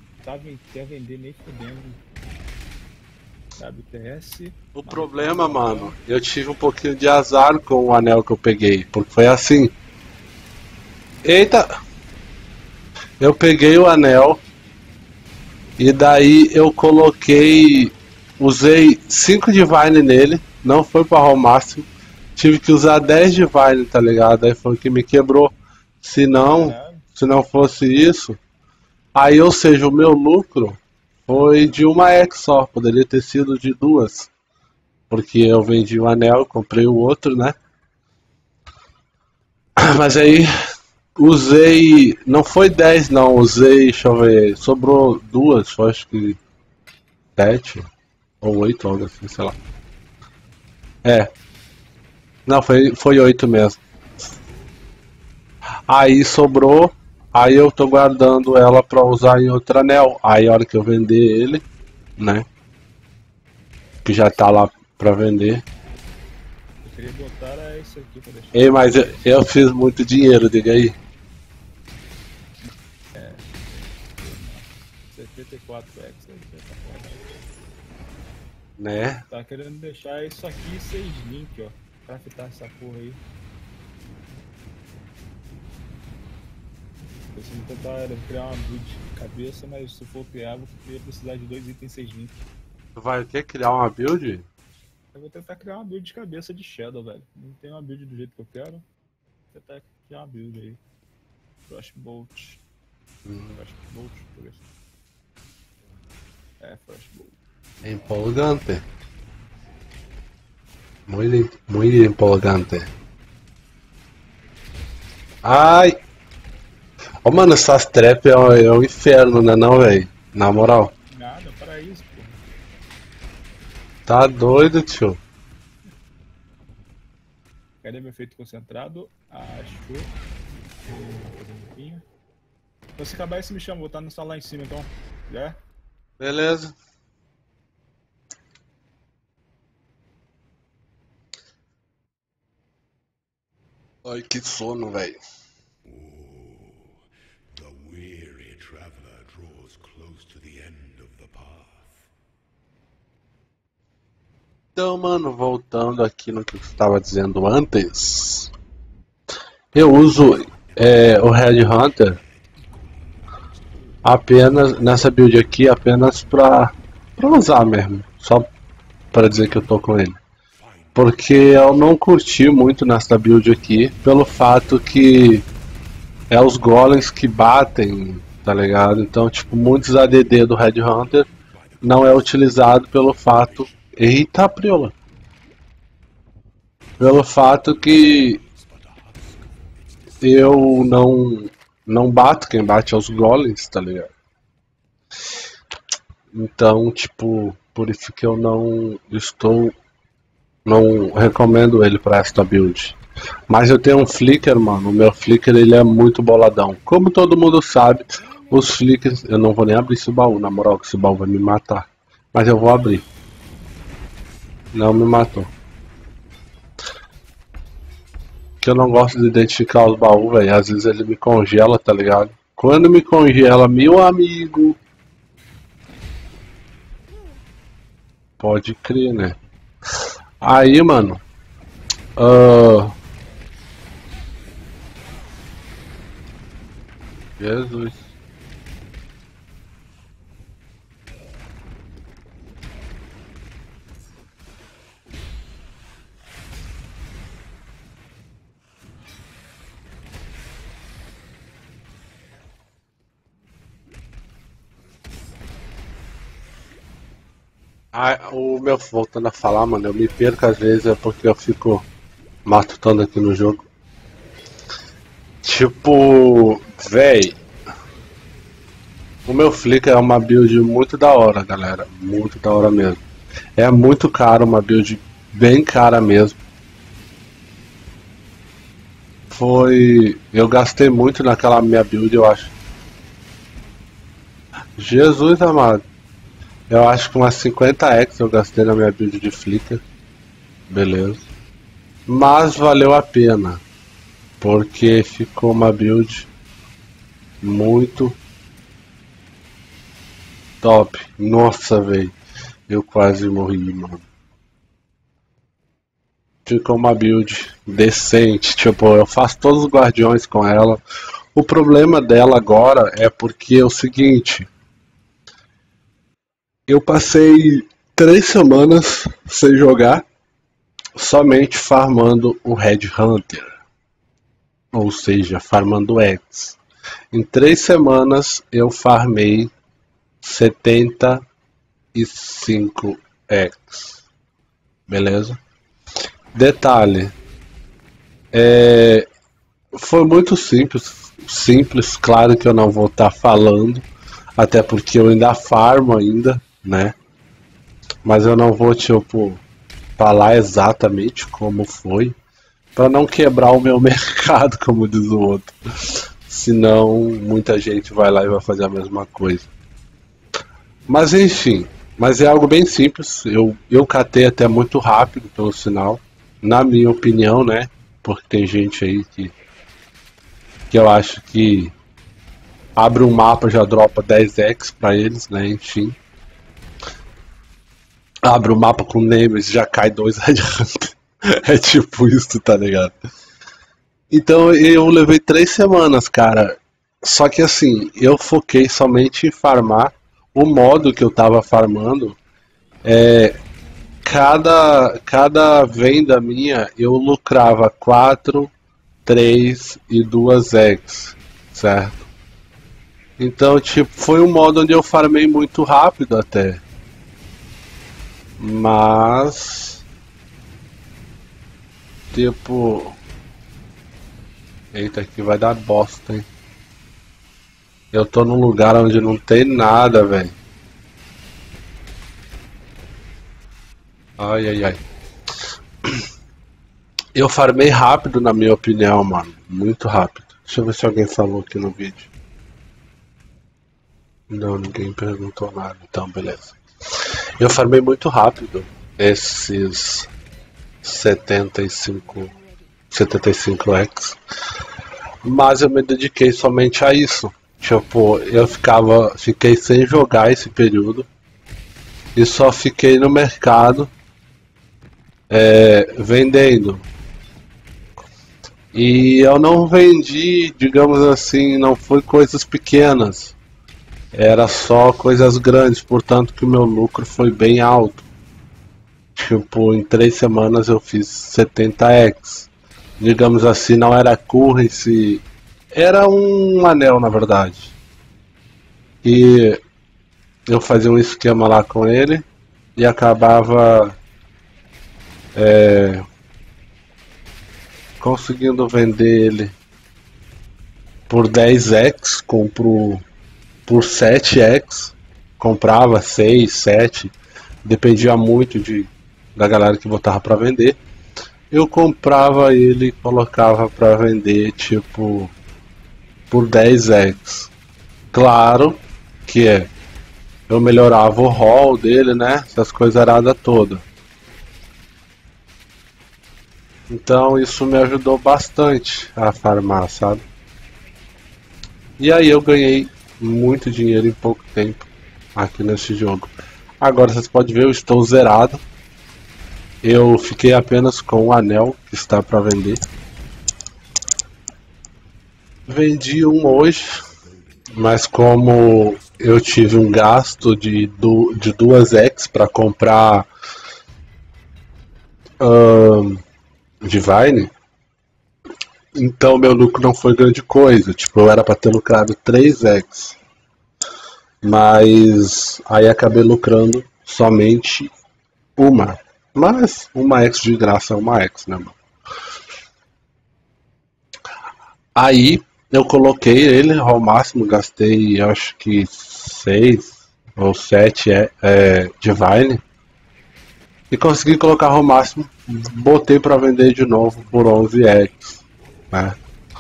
ven- quer vender nem fudendo. WTS. O problema, mano, eu tive um pouquinho de azar com o anel que eu peguei, porque foi assim. Eita! Eu peguei o anel e daí eu coloquei, usei 5 Divine nele, não foi para o máximo. Tive que usar 10 Divine, tá ligado? Aí foi o que me quebrou. Se não, se não fosse isso, aí ou seja, o meu lucro foi de uma X só, poderia ter sido de duas. Porque eu vendi o anel, comprei o outro, né? Mas aí usei. Não foi 10 não, usei, deixa eu ver, sobrou duas, foi acho que 7 ou 8, algo assim, sei lá. É. Não, foi, foi 8 mesmo. Aí sobrou, aí eu tô guardando ela pra usar em outro anel. Aí a hora que eu vender ele, né? Que já tá lá pra vender. Eu queria botar esse aqui pra deixar. Ei, mas eu, eu fiz muito dinheiro, diga aí. 74 X. aí, tá foda. Né? Tá querendo deixar isso aqui 6 link, ó. Craftar essa porra aí. Pensando em tentar criar uma build de cabeça, mas se for criar, vou ia precisar de dois itens 6 link. Tu vai quer criar uma build? Eu vou tentar criar uma build de cabeça de Shadow, velho. Não tem uma build do jeito que eu quero. Vou tentar criar uma build aí. Frostbolt. Frostbolt, deixa eu ver. É, Frostbolt. Empolgante. Muito, muito empolgante. Ai! Ô mano, essas trap é um, é um inferno, né não, velho? Na moral. Nada, para isso, pô. Tá doido, tio. Cadê meu efeito concentrado? Pouquinho. Quando você acabar esse me chama, vou estar no salão lá em cima então. Já? Beleza. Ai, que sono, velho. the end of the path. Então, mano, voltando aqui no que eu estava dizendo antes, eu uso é, o Red Hunter apenas nessa build aqui, apenas pra, pra usar mesmo, só para dizer que eu tô com ele. Porque eu não curti muito nessa build aqui, pelo fato que é os golems que batem tá ligado? Então, tipo, muitos ADD do Red Hunter não é utilizado pelo fato. Eita, Priola! Pelo fato que eu não não bato, quem bate é os golems, tá ligado? Então, tipo, por isso que eu não estou não recomendo ele para esta build. Mas eu tenho um Flicker, mano. O meu Flicker ele é muito boladão. Como todo mundo sabe, os Flickers. Eu não vou nem abrir esse baú, na moral, que esse baú vai me matar. Mas eu vou abrir. Não me matou. Que eu não gosto de identificar os baús, velho. Às vezes ele me congela, tá ligado? Quando me congela, meu amigo. Pode crer, né? Aí, mano. Uh... Jesus. Ah, o meu, voltando a falar, mano, eu me perco às vezes é porque eu fico matutando aqui no jogo. Tipo, véi, o meu Flickr é uma build muito da hora, galera, muito da hora mesmo. É muito caro, uma build bem cara mesmo. Foi, eu gastei muito naquela minha build, eu acho. Jesus amado. Eu acho que umas 50x eu gastei na minha build de Flickr. Beleza. Mas valeu a pena. Porque ficou uma build muito top. Nossa, velho. Eu quase morri, mano. Ficou uma build decente. Tipo, eu faço todos os guardiões com ela. O problema dela agora é porque é o seguinte eu passei três semanas sem jogar, somente farmando o Red Hunter, ou seja, farmando X. Em três semanas eu farmei 75 X, beleza? Detalhe, é, foi muito simples, simples, claro que eu não vou estar tá falando, até porque eu ainda farmo ainda, né? Mas eu não vou, tipo, falar exatamente como foi, para não quebrar o meu mercado, como diz o outro. Senão, muita gente vai lá e vai fazer a mesma coisa. Mas enfim, mas é algo bem simples. Eu, eu catei até muito rápido, pelo sinal, na minha opinião, né? Porque tem gente aí que, que eu acho que abre um mapa já dropa 10x para eles, né? Enfim abre o mapa com Nemesis já cai dois Hunter. é tipo isso, tá ligado? Então eu levei três semanas, cara. Só que assim, eu foquei somente em farmar o modo que eu tava farmando. É, cada, cada venda minha eu lucrava 4, 3 e 2 eggs, certo? Então, tipo, foi um modo onde eu farmei muito rápido até. Mas. Tipo. Eita, aqui vai dar bosta, hein? Eu tô num lugar onde não tem nada, velho. Ai, ai, ai. Eu farmei rápido, na minha opinião, mano. Muito rápido. Deixa eu ver se alguém falou aqui no vídeo. Não, ninguém perguntou nada. Então, beleza. Eu farmei muito rápido esses 75 75x, mas eu me dediquei somente a isso. Tipo, eu ficava, fiquei sem jogar esse período e só fiquei no mercado é, vendendo. E eu não vendi, digamos assim, não foi coisas pequenas. Era só coisas grandes, portanto que o meu lucro foi bem alto. Tipo, em três semanas eu fiz 70x. Digamos assim, não era currency, era um anel na verdade. E eu fazia um esquema lá com ele e acabava é, conseguindo vender ele por 10x, compro por 7x, comprava 6, 7, dependia muito de da galera que botava para vender. Eu comprava ele e colocava para vender tipo por 10x. Claro que é eu melhorava o roll dele, né? Essas coisas aradas todas. Então isso me ajudou bastante a farmar, sabe? E aí eu ganhei muito dinheiro em pouco tempo aqui nesse jogo. Agora vocês podem ver, eu estou zerado. Eu fiquei apenas com o anel que está para vender. Vendi um hoje, mas como eu tive um gasto de, de duas X para comprar um, Divine, então meu lucro não foi grande coisa. Tipo, eu era para ter lucrado 3x. Mas aí acabei lucrando somente uma. Mas uma X de graça é uma X, né, mano? Aí eu coloquei ele ao máximo, gastei acho que 6 ou 7 é, é, Divine. E consegui colocar ao máximo, botei para vender de novo por 11x, né?